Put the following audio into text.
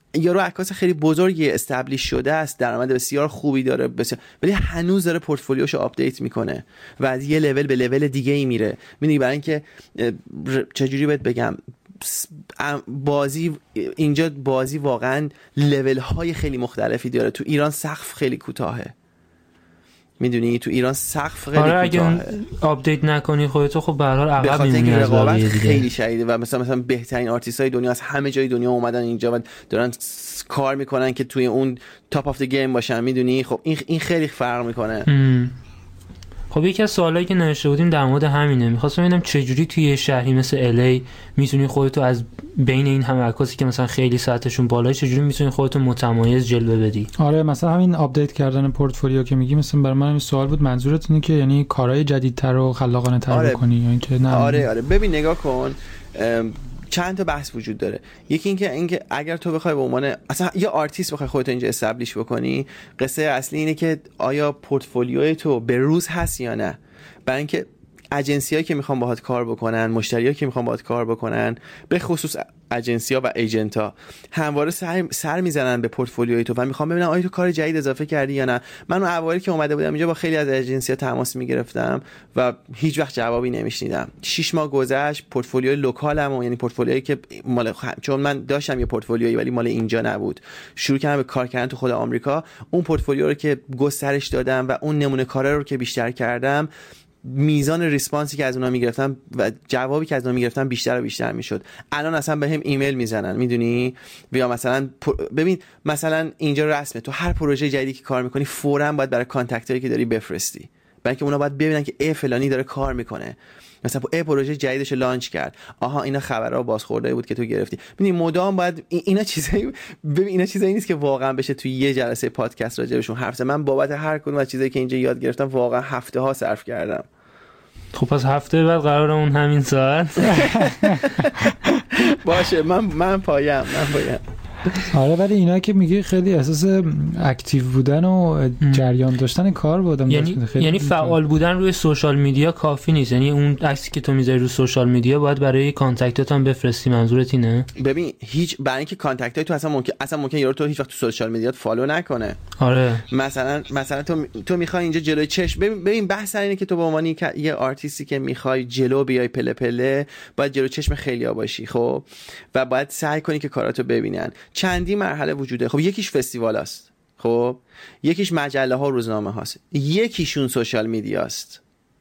یارو عکاس خیلی بزرگی استبلیش شده است درآمد بسیار خوبی داره بسیار ولی هنوز داره پورتفولیوشو آپدیت می‌کنه و از یه لول به لول دیگه ای میره. می‌دونی برای اینکه چجوری بهت بگم؟ بازی اینجا بازی واقعا لول های خیلی مختلفی داره. تو ایران سقف خیلی کوتاهه. می‌دونی؟ تو ایران سقف خیلی آره اگه آپدیت نکنی خودتو خب به هر حال عقب میمونی رقابت خیلی شدیده و مثلا مثلا بهترین آرتیست های دنیا از همه جای دنیا اومدن اینجا و دارن کار می‌کنن که توی اون تاپ آف گیم باشن می‌دونی؟ خب این این خیلی فرق می‌کنه. خب یکی از سوالایی که نوشته بودیم در مورد همینه. می‌خواستم ببینم چجوری توی شهری مثل الی می‌تونی خودتو از بین این همه عکاسی که مثلا خیلی ساعتشون بالای چجوری می‌تونی خودتو متمایز جلوه بدی؟ آره مثلا همین آپدیت کردن پورتفولیو که میگی مثلا برای من این سوال بود. منظورت اینه که یعنی کارهای جدیدتر و خلاقانه تر آره. بکنی یا اینکه نه؟ آره آره. ببین نگاه کن. چند تا بحث وجود داره. یکی اینکه اینکه اگر تو بخوای به عنوان اصلا یه آرتیست بخوای خودت اینجا استبلیش بکنی قصه اصلی اینه که آیا پورتفولیوی تو به روز هست یا نه؟ برای اینکه اجنسی هایی که می‌خوان باهات کار بکنن مشتری که می‌خوان باهات کار بکنن به خصوص اجنسی ها و ایجنت ها همواره سر, سر می‌زنن به پورتفولیوی تو و می‌خوام ببینم آیا تو کار جدید اضافه کردی یا نه. من اون که اومده بودم اینجا با خیلی از اجنسی ها تماس می‌گرفتم و هیچ وقت جوابی نمیشنیدم. شش ماه گذشت پورتفولیوی لوکالم یعنی پورتفولیویی که مال چون من داشتم یه پورتفولیویی ولی مال اینجا نبود. شروع کردم به کار کردن تو خود آمریکا. اون پورتفولیو رو که گسترش دادم و اون نمونه کارا رو که بیشتر کردم میزان ریسپانسی که از اونا می‌گرفتم و جوابی که از اونا می‌گرفتم بیشتر و بیشتر می‌شد. الان اصلا به هم ایمیل می‌زنن می‌دونی؟ یا مثلا ببین مثلا اینجا رسمه تو هر پروژه جدیدی که کار می‌کنی فورا باید برای کانتکت که داری بفرستی. بلکه اونا باید ببینن که ای فلانی داره کار می‌کنه. مثلا ای پروژه جدیدش لانچ کرد. آها اینا خبرها بازخورده بود که تو گرفتی. ببین مدام باید اینا چیزایی ببین اینا چیزایی نیست که واقعا بشه توی یه جلسه پادکست راجع حرف من بابت هر کدوم از چیزایی که اینجا یاد گرفتم واقعا هفته ها صرف کردم. خب پس هفته بعد قرارمون همین ساعت؟ باشه من من پایم من پایم. آره ولی اینا که میگه خیلی احساس اکتیو بودن و جریان داشتن کار بودم یعنی یعنی فعال بودن روی سوشال میدیا کافی نیست. یعنی اون عکسی که تو می‌ذاری رو سوشال میدیا باید برای کانتکتات هم بفرستی. منظورت اینه؟ ببین هیچ برای اینکه کانتکت تو اصلا ممکن اصلا ممکن یارو تو هیچ وقت تو سوشال میدیا فالو نکنه. آره. مثلا مثلا تو تو می‌خوای اینجا جلوی چشم ببین ببین بحث اینه که تو به عنوان یه آرتیستی که می‌خوای جلو بیای پله پله باید جلو چشم خیلیا باشی خب؟ و باید سعی کنی که کاراتو ببینن. چندی مرحله وجوده. خب یکیش فستیوال است. خب یکیش مجله ها روزنامه هاست یکیشون سوشال میدیا است